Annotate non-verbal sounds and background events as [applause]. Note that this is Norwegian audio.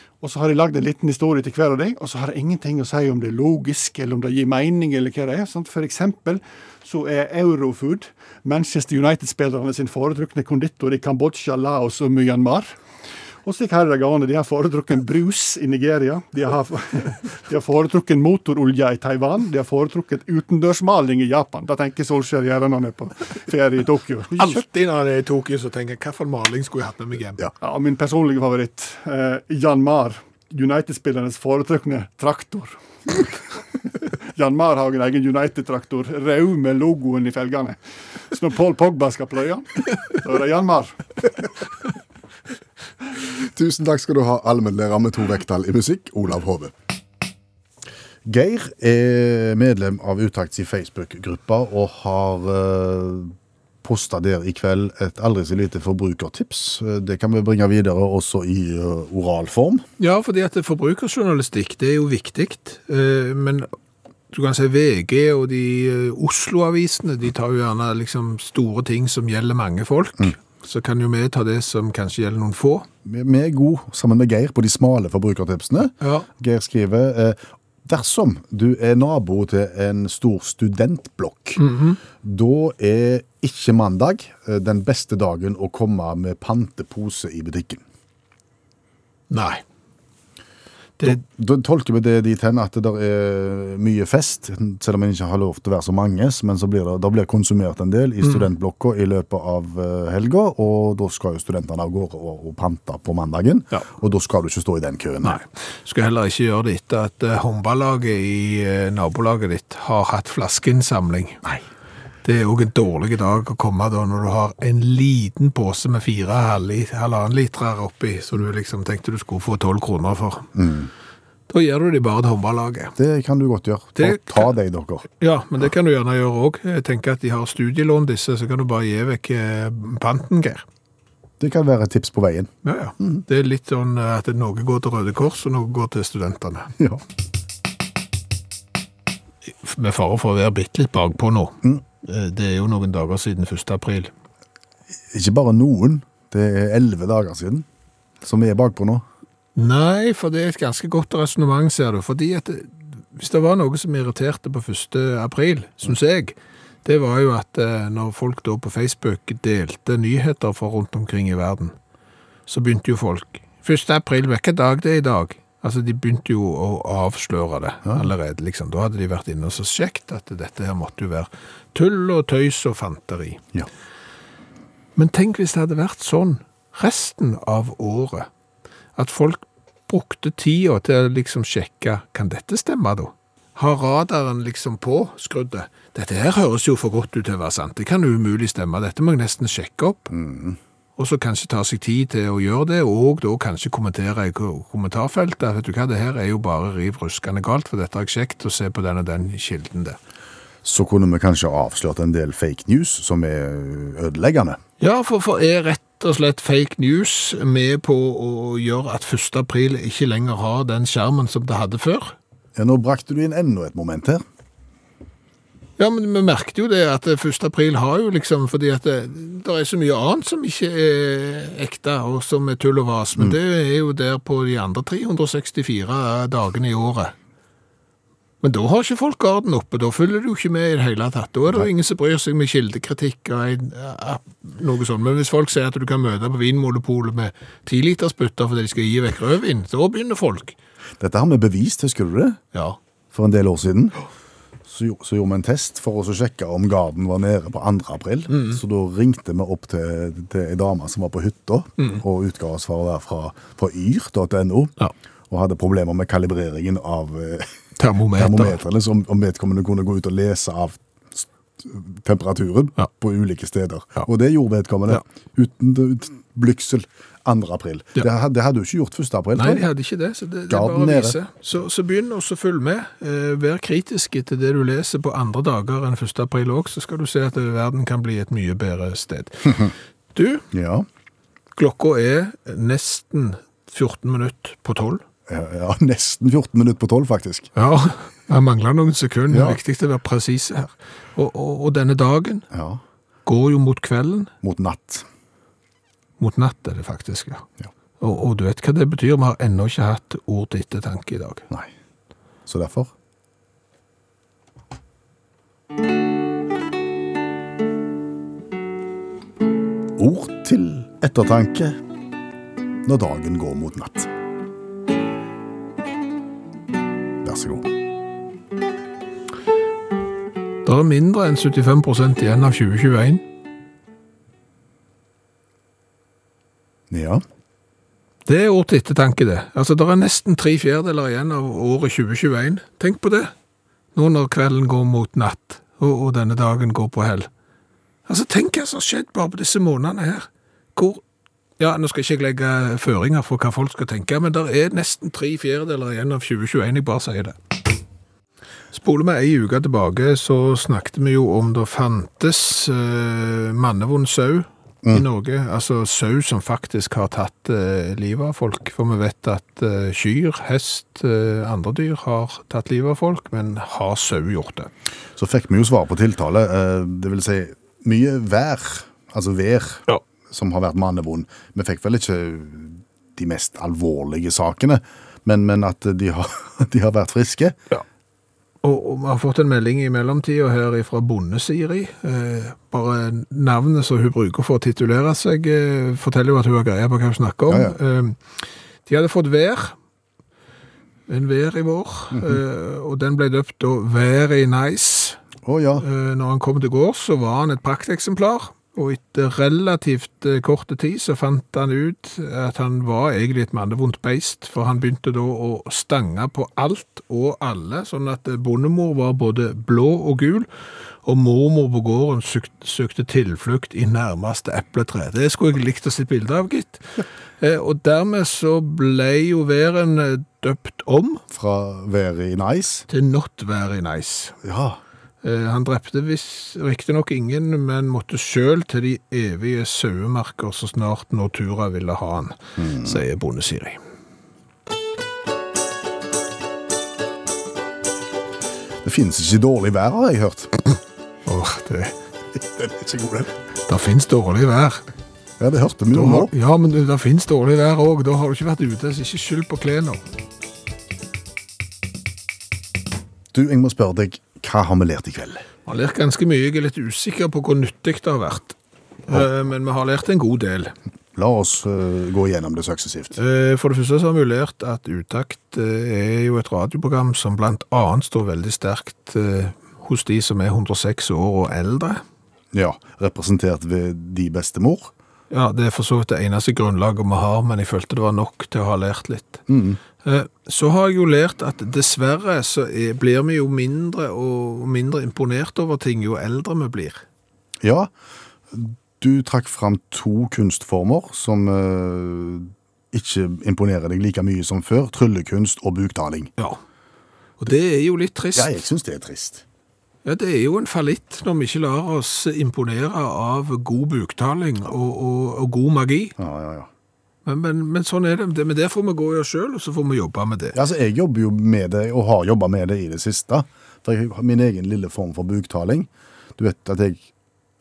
Og så har de lagd en liten historie til hver av dem, og så har det ingenting å si om det er logisk, eller om det gir mening, eller hva det er. Sant? For eksempel så er Eurofood Manchester United-spillerne sin foretrukne konditor i Kambodsja, Laos og Myanmar. Og slik her er det gående. De har foretrukket brus i Nigeria. De har, [laughs] de har foretrukket motorolje i Taiwan. De har foretrukket utendørsmaling i Japan. Det tenker Solskjær gjerne når han er på ferie i Tokyo. Alltid når jeg er i Tokyo, så tenker jeg hvilken maling skulle jeg hatt med meg hjem? Ja. Ja, min personlige favoritt, eh, Jan Mar, United-spillernes foretrukne traktor. [laughs] Jan Mar har jo en egen United-traktor, rød med logoen i felgene. Så når Paul Pogba skal pløye, da er det Jan Mar. Tusen takk skal du ha, allmennlærer med to vekttall i musikk, Olav Hove. Geir er medlem av Utakts i Facebook-gruppa og har eh, posta der i kveld et aldri så lite forbrukertips. Eh, Det kan vi bringe videre også i eh, oralform. Ja, fordi at forbrukerjournalistikk, det er jo viktig, eh, men du kan si VG og de eh, Oslo-avisene, de tar jo gjerne liksom store ting som gjelder mange folk. Så kan jo vi ta det som kanskje gjelder noen få. Vi vi er gode sammen med Geir på de smale forbrukertipsene. Ja. Geir skriver eh, Dersom du er nabo til en stor studentblokk, Mhm. da er ikke mandag eh, den beste dagen å komme med pantepose i butikken. Nei. Det, Da tolker vi det dit hen at det der er mye fest, selv om en ikke har lov til å være så mange, men så blir det, da blir det konsumert en del Mhm. i studentblokka i løpet av eh, helga, og da skal jo studentene av gårde og, og pante på mandagen, Ja. og da skal du ikke stå i den køen. nei. Skal heller ikke gjøre det etter at eh, håndballaget i eh, nabolaget ditt har hatt flaskeinnsamling. Nei. Det er òg en dårlig dag å komme da når du har en liten pose med fire halv- halvannen liter oppi, som du liksom tenkte du skulle få tolv kroner for. Da gir du de bare til håndballaget. Det kan du godt gjøre. Ta, Det ta kan- deg, dere. Ja, men det kan du gjerne gjøre òg. Tenker at de har studielån, disse, så kan du bare gi vekk eh, panten, Geir. Det kan være et tips på veien. Ja, ja. Det er litt sånn eh, at noe går til Røde Kors, og noe går til studentene. Ja. med fare for å være bitte litt bakpå nå. Eh, Det er jo noen dager siden 1. april. Ikke bare noen. Det er elleve dager siden, som vi er bakpå nå. Nei, for det er et ganske godt resonnement, ser du. Fordi at det- hvis det var noe som irriterte på 1. april, syns jeg, det var jo at eh, når folk da på Facebook delte nyheter fra rundt omkring i verden, så begynte jo folk 1. april, hvilken dag det er i dag? Altså, de begynte jo å avsløre det allerede, liksom. Da hadde de vært inne og så sjekket at dette her måtte jo være tull og tøys og fanteri. Ja. Men tenk hvis det hadde vært sånn resten av året, at folk brukte tida til å liksom sjekke, kan dette stemme da? Har radaren liksom på skruddet? Dette her høres jo for godt ut til å være sant, det kan jo umulig stemme, dette må jeg nesten sjekke opp. Og så kanskje ta seg tid til å gjøre det, og da kanskje kommentere i ko- kommentarfeltet, vet du hva, det her er jo bare riv ruskende galt, for dette har jeg sjekt, og se på den og den kilden der. Så kunne vi kanskje avslørt en del fake news som er ødeleggende. Ja, for, for er rett rett og slett fake news med på å gjøre at 1. april ikke lenger har den skjermen som det hadde før. Ja, nå brakte du inn enda et moment her. Ja, men vi merket jo det at 1. april har jo liksom, fordi at det, det er så mye annet som ikke er ekte, og som er tull og vas, men det er jo der på de andre 364 dagene i året. Men da har ikke folk garden oppe, da følger du jo ikke med i det hele tatt. Da er det jo ingen som bryr seg med kildekritikk og en, ja, noe sånt. Men hvis folk sier at du kan møte på vinmonopolet med 10 liters butter fordi de skal gi vekk rødvin, da begynner folk. Dette har vi bevist, husker du det? Ja, For en del år siden. Så, gjo- så gjorde vi en test for oss å sjekke om garden var nede på 2. april. Mm. Så da ringte vi opp til, til ei dame som var på hytta, og utga oss for å være fra, fra yr.no. Mm. Ja. Og hadde problemer med kalibreringen av eh, termometer. termometrene, så om, om vedkommende kunne gå ut og lese av s- temperaturen Ja. på ulike steder. Ja. Og det gjorde vedkommende. Ja. Uten ut, blygsel 2. april. Ja. Det, had- det hadde jo ikke gjort 1. april. Nei, tror de jeg. hadde ikke det, så det, det er Garden bare å nede. vise. Så, så begynn også å følge med. Eh, vær kritisk til det du leser på andre dager enn 1. april òg, så skal du se at eh, verden kan bli et mye bedre sted. [laughs] Du, Ja, klokka er nesten 14 minutter på 12. ja, ja, nesten 14 minutter på 12 faktisk. Ja, jeg mangler noen sekunder. Ja. Viktig å være presis her. Og, og, og denne dagen Ja, går jo mot kvelden. mot natt. Mot natt er det faktisk, ja. Ja. Og, og du vet hva det betyr. Vi har ennå ikke hatt ord til ettertanke i dag. Nei. Så derfor Ord til ettertanke når dagen går mot natt. Vær så god. Det er mindre enn 75 igjen av 2021. Ja. Det er ord til ettertanke, det. Altså, Det er nesten tre fjerdedeler igjen av året 2021. Tenk på det. Nå når kvelden går mot natt, og, og denne dagen går på hell. Altså, Tenk hva som har skjedd bare på disse månedene her. Hvor Ja, nå skal ikke jeg legge føringer for hva folk skal tenke, men det er nesten tre fjerdedeler igjen av 2021. Jeg bare sier det. Spoler vi ei uke tilbake, så snakket vi jo om det fantes eh, mannevond sau i Norge. Altså sau som faktisk har tatt eh, livet av folk. For vi vet at eh, kyr, hest, eh, andre dyr har tatt livet av folk, men har sau gjort det? Så fikk vi jo svar på tiltale. eh, Det vil si mye vær, altså vær, Ja. som har vært mannevond. Vi fikk vel ikke de mest alvorlige sakene, men, men at de har, [laughs] de har vært friske. Og, og vi har fått en melding i mellomtida her fra Bonde-Siri. Eh, bare navnet som hun bruker for å titulere seg, eh, forteller jo at hun har greie på hva hun snakker om. Ja, Eh, de hadde fått vær. En vær i vår. Mhm. eh, og den ble døpt da Very Nice. Å ja. Eh, Når han kom til gård, så var han et prakteksemplar, og etter relativt eh, korte tid så fant han ut at han var egentlig et mannevondt beist, for han begynte da å stange på alt og alle, sånn at eh, bondemor var både blå og gul, og mormor på gården søkte, søkte tilflukt i nærmeste epletre. Det skulle jeg likt å se et bilde av, gitt. Eh, Og dermed så ble jo væren eh, døpt om Fra Very Nice. til Not Very Nice. Ja. Eh, Han drepte vis- riktignok ingen, men måtte sjøl til de evige sauemarker så snart Nortura ville ha han, sier bonde Siri. Det finnes ikke dårlig vær, har jeg hørt. Åh, det, Den er ikke god, den. det fins dårlig vær. Ja, det hørte vi Da jo nå. har, ja, men det fins dårlig vær òg. Da har du ikke vært ute, så ikke skyld på klærne. Du, jeg må spørre deg, hva har vi lært i kveld? Vi har lært ganske mye. Jeg er litt usikker på hvor nyttig det har vært. Eh, Men vi har lært en god del. La oss eh, gå gjennom det suksessivt. Eh, For det første så har vi jo lært at Utakt eh, er jo et radioprogram som blant annet står veldig sterkt eh, hos de som er 106 år og eldre. Ja, representert ved de bestemor. Ja, det er for så vidt det eneste grunnlaget vi har, men jeg følte det var nok til å ha lært litt. Eh, Så har jeg jo lært at dessverre så er- blir vi jo mindre og mindre imponert over ting jo eldre vi blir. Ja, du trakk fram to kunstformer som eh, ikke imponerer deg like mye som før. Tryllekunst og buktaling. Ja. Og det er jo litt trist. Ja, jeg syns det er trist. Ja, Det er jo en fallitt når vi ikke lar oss imponere av god buktaling og, og, og god magi. Ja, ja, ja. Men, men, men sånn er det. Det- Men der får vi gå i oss sjøl, og så får vi jobbe med det. Ja, Altså, jeg jobber jo med det, og har jobba med det i det siste. For jeg har min egen lille form for buktaling. Du vet at jeg